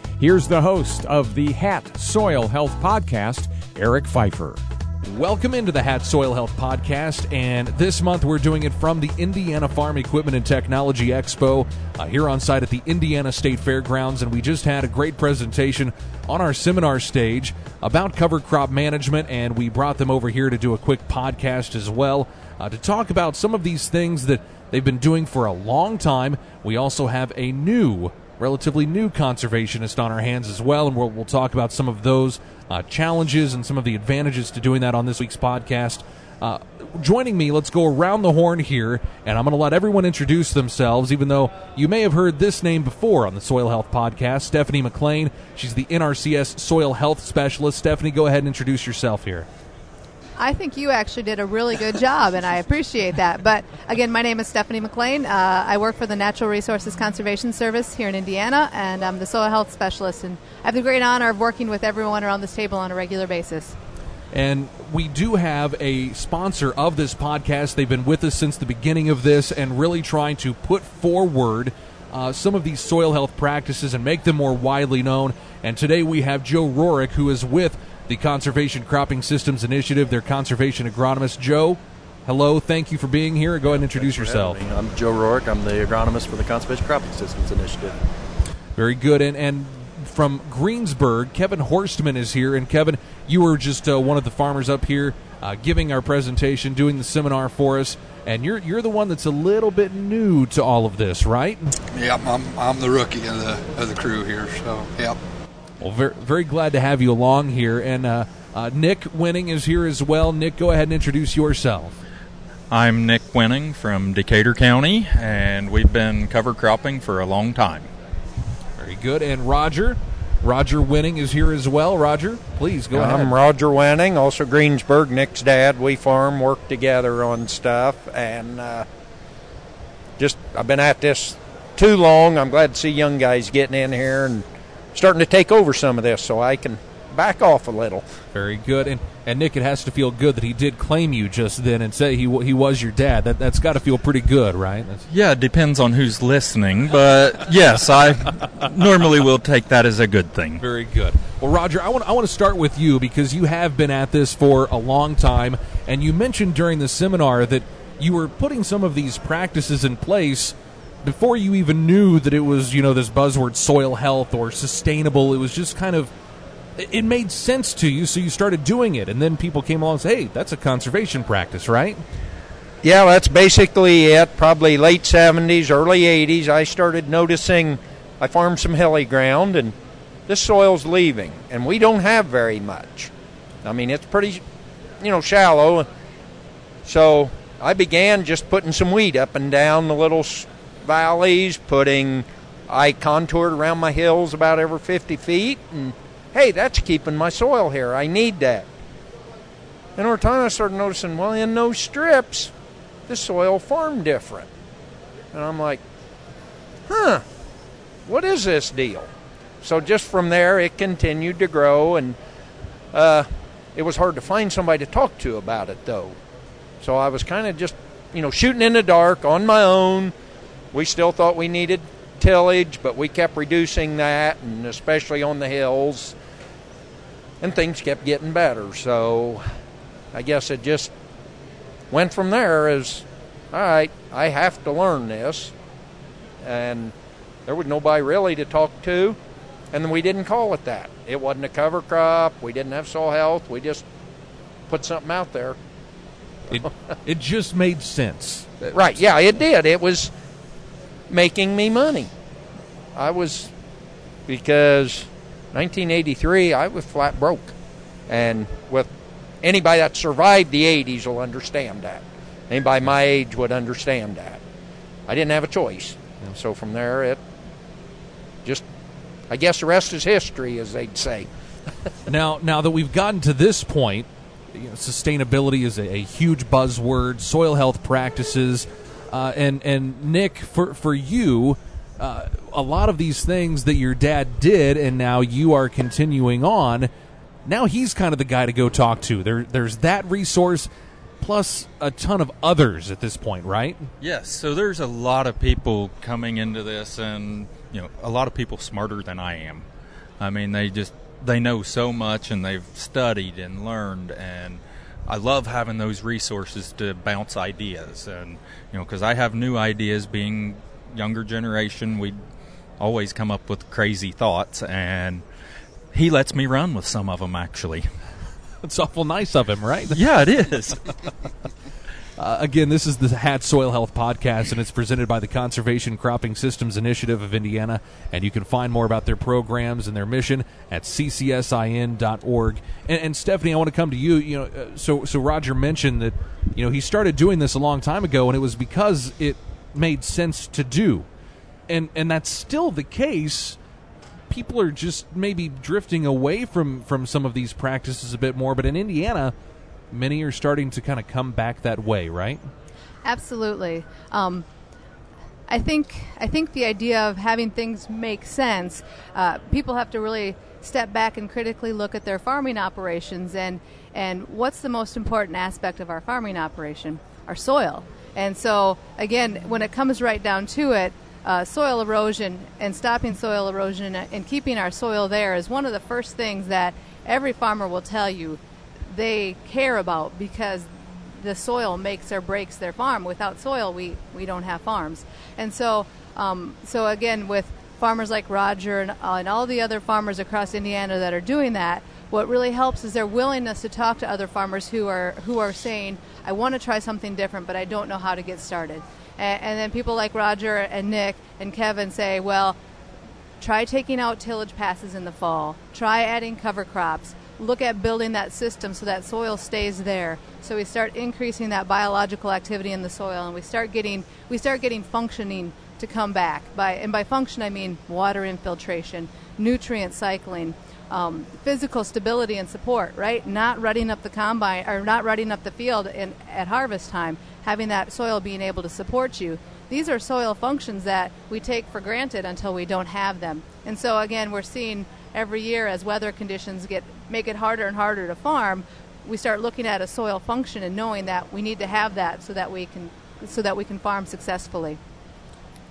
Here's the host of the Hat Soil Health Podcast, Eric Pfeiffer. Welcome into the Hat Soil Health Podcast, and this month we're doing it from the Indiana Farm Equipment and Technology Expo uh, here on site at the Indiana State Fairgrounds. And we just had a great presentation on our seminar stage about cover crop management, and we brought them over here to do a quick podcast as well uh, to talk about some of these things that they've been doing for a long time. We also have a new relatively new conservationist on our hands as well, and we'll, we'll talk about some of those uh, challenges and some of the advantages to doing that on this week's podcast. Uh, joining me, let's go around the horn here, and I'm going to let everyone introduce themselves, even though you may have heard this name before on the Soil Health Podcast. Stephanie McLain, she's the NRCS Soil Health Specialist. Stephanie, go ahead and introduce yourself here. I think you actually did a really good job, and I appreciate that. But again, my name is Stephanie McLain. Uh, I work for the Natural Resources Conservation Service here in Indiana, and I'm the soil health specialist. And I have the great honor of working with everyone around this table on a regular basis. And we do have a sponsor of this podcast. They've been with us since the beginning of this and really trying to put forward uh, some of these soil health practices and make them more widely known. And today we have Joe Rorick, who is with the Conservation Cropping Systems Initiative, their conservation agronomist. Joe, hello. Thank you for being here. Go ahead and introduce yourself. I'm Joe Rorick. I'm the agronomist for the Conservation Cropping Systems Initiative. Very good. And, and from Greensburg, Kevin Horstman is here. And Kevin, you were just uh, one of the farmers up here uh, giving our presentation, doing the seminar for us. And you're you're the one that's a little bit new to all of this, right? Yep, I'm, I'm the rookie of the of the crew here. So, yep. Well, very, very glad to have you along here. And uh, uh, Nick Wenning is here as well. Nick, go ahead and introduce yourself. I'm Nick Wenning from Decatur County, and we've been cover cropping for a long time. Very good. And Roger, Roger Wenning is here as well. Roger, please go I'm ahead. I'm Roger Wenning, also Greensburg, Nick's dad. We farm, work together on stuff, and uh, just I've been at this too long. I'm glad to see young guys getting in here and starting to take over some of this, so I can back off a little. Very good. And and Nick, it has to feel good that he did claim you just then and say he he was your dad. That that's got to feel pretty good, right? That's... Yeah, it depends on who's listening, but yes, I normally will take that as a good thing. Very good. Well, Roger, I want I want to start with you because you have been at this for a long time, and you mentioned during the seminar that you were putting some of these practices in place before you even knew that it was you know this buzzword soil health or sustainable. It was just kind of it made sense to you, so you started doing it, and then people came along and said, "Hey, that's a conservation practice, right?" Yeah, that's basically it. Probably late '70s, early '80s. I started noticing. I farmed some hilly ground, and this soil's leaving, and we don't have very much. I mean, it's pretty, you know, shallow. So I began just putting some weed up and down the little valleys, putting. I contoured around my hills about every 50 feet, and hey, that's keeping my soil here. I need that. And over time, I started noticing, well, in those strips, the soil formed different. And I'm like, huh, what is this deal? So just from there, it continued to grow, and uh, it was hard to find somebody to talk to about it, though. So I was kind of just, you know, shooting in the dark on my own. We still thought we needed tillage, but we kept reducing that, and especially on the hills and things kept getting better. So I guess it just went from there as all right, I have to learn this. And there was nobody really to talk to. And we didn't call it that. It wasn't a cover crop. We didn't have soil health. We just put something out there. It, it just made sense. Right. Yeah, it did. It was making me money. I was, because 1983, I was flat broke. And with anybody that survived the 80s will understand that. Anybody my age would understand that. I didn't have a choice. And so from there, it just, I guess the rest is history, as they'd say. now, now that we've gotten to this point, you know, sustainability is a, a, huge buzzword. Soil health practices, uh, and and Nick, for for you, uh, a lot of these things that your dad did, and now you are continuing on. Now he's kind of the guy to go talk to. There, there's that resource, plus a ton of others at this point, right? Yes. So there's a lot of people coming into this, and you know, a lot of people smarter than I am. I mean, they just they know so much and they've studied and learned and I love having those resources to bounce ideas and you know because I have new ideas being younger generation. We always come up with crazy thoughts and he lets me run with some of them actually. It's awful nice of him right? Yeah it is Uh, again, this is the Hat Soil Health Podcast, and it's presented by the Conservation Cropping Systems Initiative of Indiana. And you can find more about their programs and their mission at ccsin.org. And, and Stephanie, I want to come to you. You know, uh, so so Roger mentioned that you know he started doing this a long time ago, and it was because it made sense to do, and and that's still the case people are just maybe drifting away from from some of these practices a bit more. But in Indiana, many are starting to kind of come back that way, right? Absolutely. Um, I think I think the idea of having things make sense, uh, people have to really step back and critically look at their farming operations and and what's the most important aspect of our farming operation? Our soil. And so again, when it comes right down to it, uh, soil erosion and stopping soil erosion and keeping our soil there is one of the first things that every farmer will tell you they care about because the soil makes or breaks their farm. Without soil, we, we don't have farms. And so, um, so again, with farmers like Roger and, uh, and all the other farmers across Indiana that are doing that, what really helps is their willingness to talk to other farmers who are who are saying, "I want to try something different, but I don't know how to get started." And, and then people like Roger and Nick and Kevin say, "Well, try taking out tillage passes in the fall. Try adding cover crops look at building that system so that soil stays there. So we start increasing that biological activity in the soil, and we start getting we start getting functioning to come back. By and by function, I mean water infiltration, nutrient cycling, um, physical stability and support. Right, not rutting up the combine or not rutting up the field in, at harvest time. Having that soil being able to support you. These are soil functions that we take for granted until we don't have them. And so again, we're seeing every year as weather conditions get make it harder and harder to farm, we start looking at a soil function and knowing that we need to have that so that we can so that we can farm successfully.